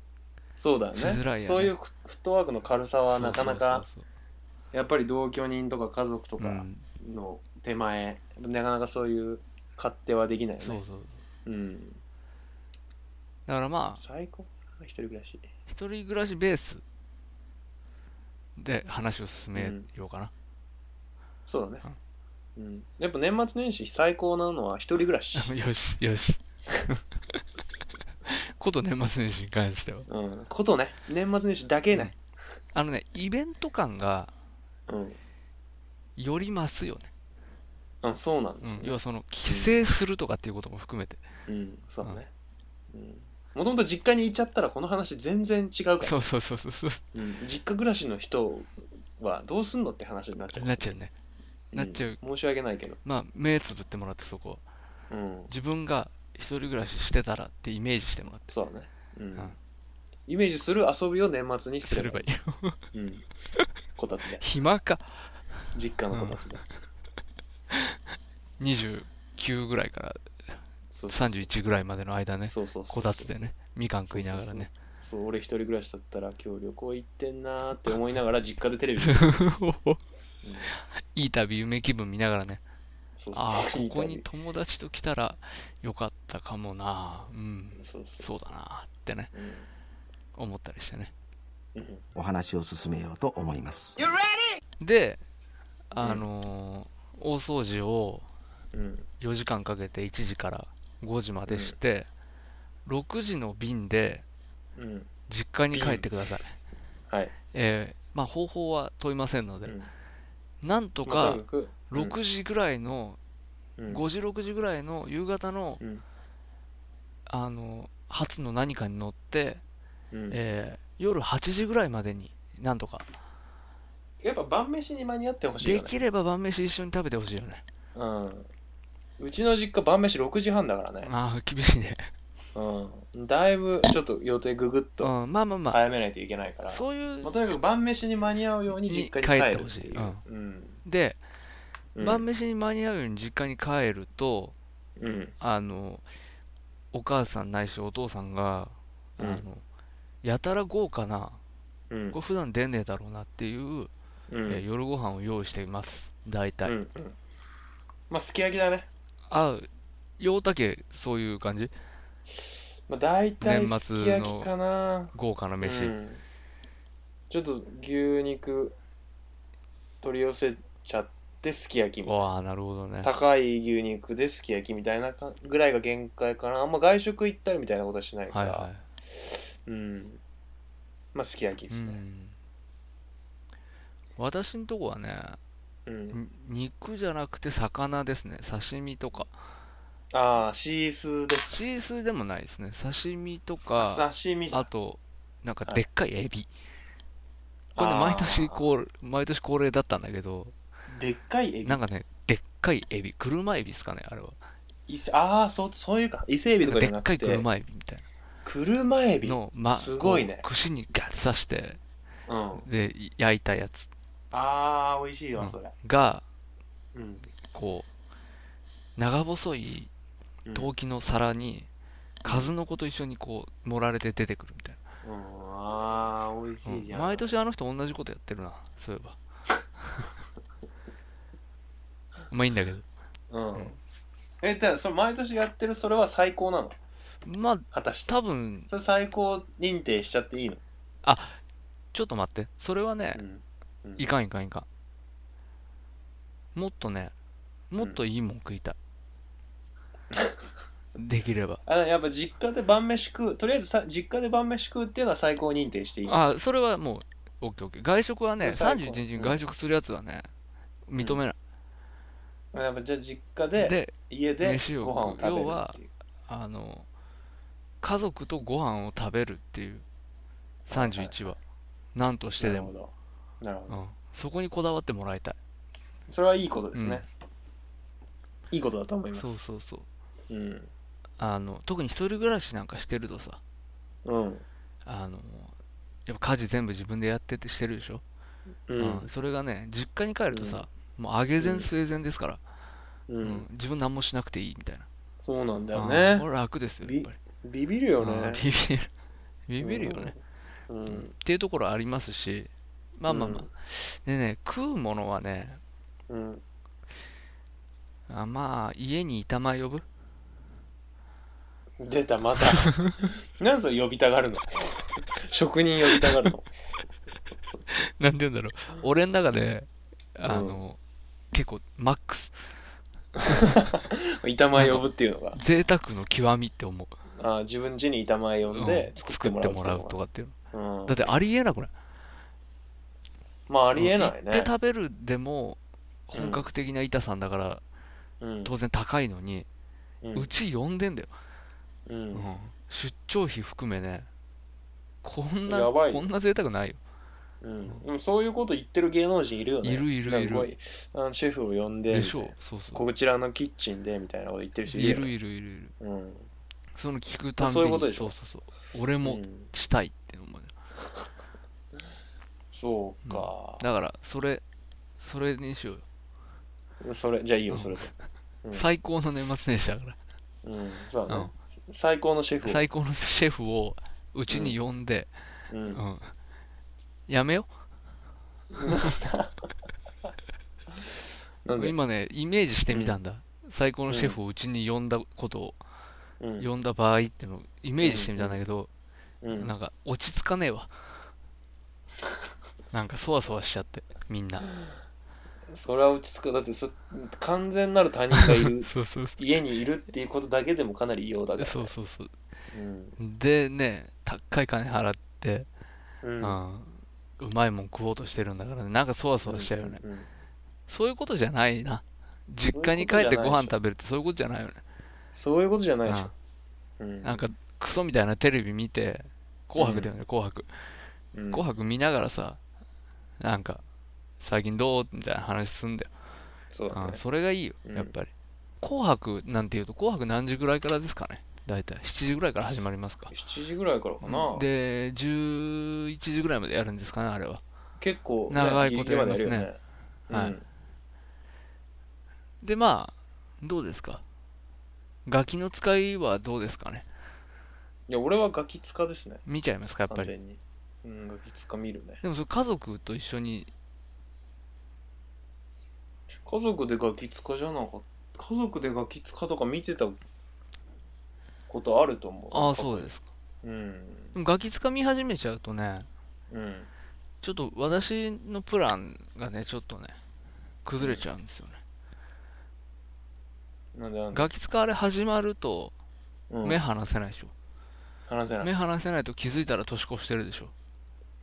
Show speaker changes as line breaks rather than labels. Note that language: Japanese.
そうだよね
しづらいよね
そういうフットワークの軽さはなかなか
そうそう
やっぱり同居人とか家族と
そうそう、う
か
ん
の手前、なかなかそういう勝手はできないよ
そう
ね
そう。
うん
だからまあ、
最高だな一人暮らし
一人暮らしベースで話を進めようかな。
そうだねうん、やっぱ年末年始最高なのは一人暮ら し、
よし、よし。こと年末年始に関しては。
うん、ことね年末年始だけね、
あのね、イベント感が
うん
より増すよね。
うん、そうなんで
う
す
ん
よ、
要はその、帰省するとかっていうことも含めて。
うん、そうね。もともと実家にいちゃったらこの話全然違うから、
そうそうそうそうそう。
うん実家暮らしの人はどうすんのって話になっちゃう。
なっちゃうね。
うん
なっちゃう
申し訳ないけど。
まあ、目つぶってもらってそこ。
うん、
自分が一人暮らししてたらってイメージしてもらって。
そうだね。うん
うん
イメージする遊びを年末にす
すれ
れば
ば
い
いいよ。
い。うん、こたつで。
暇か。
実家のこたつで。
29ぐらいから
そうそうそう
31ぐらいまでの間ね。
そうそうそう
こたつでね。みかん食いながらね。
そう俺一人暮らしだったら今日旅行行ってんなーって思いながら実家でテ レビ見てる、うん
いい旅、夢気分見ながらね。
そうそう
ああ、
い
こ
い
こ
旅
に友達と来たらよかったかもな。うん。
そうそ
そううだなってね、
うん
思ったりしてね。
うん
お話を進めようと思います
で、あのー大掃除を
うん
4時間かけて1時から5時までして、6時の便で
うん
実家に帰ってください。
はい、
えーまあ方法は問いませんの
う
で、
ん
なんと
まあ
か
にく
6時ぐらいの、
うん
5時、6時ぐらいの夕方の、
うん
あの、初の何かに乗って、
うん
えー夜8時ぐらいまでになんとか
やっぱ晩飯に間に合ってほしい
で
よね
きれば晩飯一緒に食べてほしいよね
うんうちの実家晩飯6時半だからね、
ああ厳しいね、
うん、だいぶちょっと予定ググっ
う
と
ん、まあまあまあ、
早めないといけないから、
そういう
まあ、とにかく晩飯に間に合うように実家に
に帰っ
帰る
てほ
っ
してい
いう、うん
で、
うん、
晩飯に間に合うように実家に帰ると
うん
あのお母さんないしお父さんが、
うん
あのやたら豪華な
うん
これ普段出ねえだろうなっていう、
うん
えー夜ご飯を用意しています大体、
うんうんまあすき焼きだね、
あ陽太家そういう感じ
まあ、大体
年
す
末の
き焼きかな
豪華な飯、
うん、ちょっと牛肉取り寄せちゃってすき焼きみたいな
わあなるほどね
高い牛肉ですき焼きみたいなかぐらいが限界かなあんま外食行ったりみたいなことはしないか
はい
ら、
はい
うんまあすき焼きです
う
ね
ん、私のとこはね、
うん、
に肉じゃなくて魚ですね刺身とか
ああシースーです
シースーでもないですね刺身とか
刺身
あとなんかでっかいエビ、これね
あー
毎年こう毎年恒例だったんだけど
でっかいエビ
なんかねでっかいエビ車エビですかねあれは
伊勢ああそうそういうか伊勢エビとかじゃ
で
な
っ
く
か
て
い車エビみたい
車エビ
なの、ます
ごいね
こう串にガッて刺して
うん
で焼いたやつ
あー、美味しいわ、
うん
それ。
が、
うん。
こう、長細い
うん
陶器の皿に、数の子と一緒にこう、盛られて出てくるみたい
うん、あー、美味しいじ
な。
ゃ。
うんん毎年あの人同じことやってるな、そうい えば。まあいいんだけど。
うん
うん。
え、じゃあ、それ毎年やってる、それは最高なの
まあ、
果たして。
多分、
それ最高認定しちゃっていいの
ちょっと待って。それはね、
うん。うん
いかんいかんいかん。もっとね、もっといいもん食いたい。できれば。
あやっぱ実家で晩飯食う、とりあえずさ実家で晩飯食うっていうのは最高認定していいの。
あ、それはもう、オッケーオッケー。外食はね、
それ最高
31日に外食するやつはね、認めない。
やっぱじゃあ実家で、
で、
家で
飯を
ご飯を食べるっていう。
要はあの、家族とご飯を食べるっていう、31は。なんとしてでも。
なるほど。なるほ
う
ど。
ん。そこにこだわってもらいたい。
それはいいことですね。いいことだと思います。
そうそうそう。
うん。
あの、特に一人暮らしなんかしてるとさ、
うん。
あの、やっぱ家事全部自分でやっててしてるでしょ、
う
うん
ん。
それがね、実家に帰るとさ、もう揚げ膳据え膳ですから、
う
うん
ん。
自分何もしなくていいみたいな。
そうなんだよ
うんこ
ね。
れ楽ですよ、やっぱり。
ビビるよ
うん
ね。
ビビる。ビビるよね、
う
うんっ
ん。
ていうところありますし、まあまあまあ。
うん
でね、食うものはね、
うん。
あまあ、家に板前呼ぶ
出た、また。なんでそれ呼びたが るの職人呼びたがるの
なんて言うんだろう。俺の中で、あの、結構、マックス、
板前呼ぶっていうのが。
贅沢の極みって思う。
あ自分家に板前呼んで
うん
作ってもらう,、
作ってもらうとかっていう
うん
の。だってありえなくない
まあありえない
行って
ね。
食べるでも
うん
本格的な板さんだから
うん
当然高いのに、
う
うち呼んでんだよ、
う
うん
ん
出張費含めねこんな
やばいよ
こんな贅沢ないよ
うんでもそういうこと言ってる芸能人いるよね。
いるいるいる
なんかこうあのシェフを呼んで
で
みたい
し
な
ょうそうそう
こちらのキッチンでみたいなこと言ってる人いる
い
よ
る
ね。
いるいるいる
うん
その聞くたんび
そういう
に
ことでしょ
そうそうそう俺も
うん
したいって思うね
そうか。
だからそれそれにしようよ、
それ、じゃあいいよ、
うん
それで。うん
最高の年末年始だから
うん、そうだね。最高のシェフを。
最高のシェフをうちに呼んで、
う
うんんやめよ
なんで、
今ね、イメージしてみたんだ。最高のシェフをうちに呼んだことを、
うん
呼んだ場合ってのをイメージしてみたんだけど、
うん
なんか落ち着かねえわ。 なんかそわそわしちゃって、みんな。
それは落ち着く。だってそ、完全なる他人がい る、
そうそうそ
家にいるっていうことだけでもかなり異様だか
う。
ら。
そうそうそう。
うん。
でね、高い金払って、
う。
うんんうまいもん食おうとしてるんだからね、なんかそわそわしちゃうよね。
うんうん
そういうことじゃないな。実家に帰ってご飯食べるってそういうことじゃないよね。
そういうことじゃないでしょ。うん
うんなんかクソみたいなテレビ見て、紅白だよね、紅白。
うん
紅白見ながらさ、なんか、最近どうみたいな話すんだよ。
そうだ
あ
ね。
それがいいよ
う、ん
やっぱり。紅白なんていうと、紅白何時ぐらいからですかね。大体、7時ぐらいから始まりますか。
7時ぐらいからかな。
で、11時ぐらいまでやるんですかね、あれは。
結構、ね、
長いことやります
ギ
ね
リギリまでやるよね。
はい
うん
で、まあ、どうですかガキの使いはどうですかね
いや、俺はガキ使ですね。
見ちゃいますか、やっぱ
完
り。
全に。うん、ガキ使見るね。
でも、それ家族と一緒に、
家族でガキ使じゃなかった。家族でガキ使とか見てたことあると思う。
ああ、そう
す。
ですか。
うん。
でも、ガキ使見始めちゃうとね、
うん。
ちょっと私のプランがね、ちょっとね、崩れちゃうんですよね。
なんでなんで、
ガキ使われ始まると、
うん
目離せないでしょ。
話せな
目
い。
離せないと気づいたら年越してるでしょ。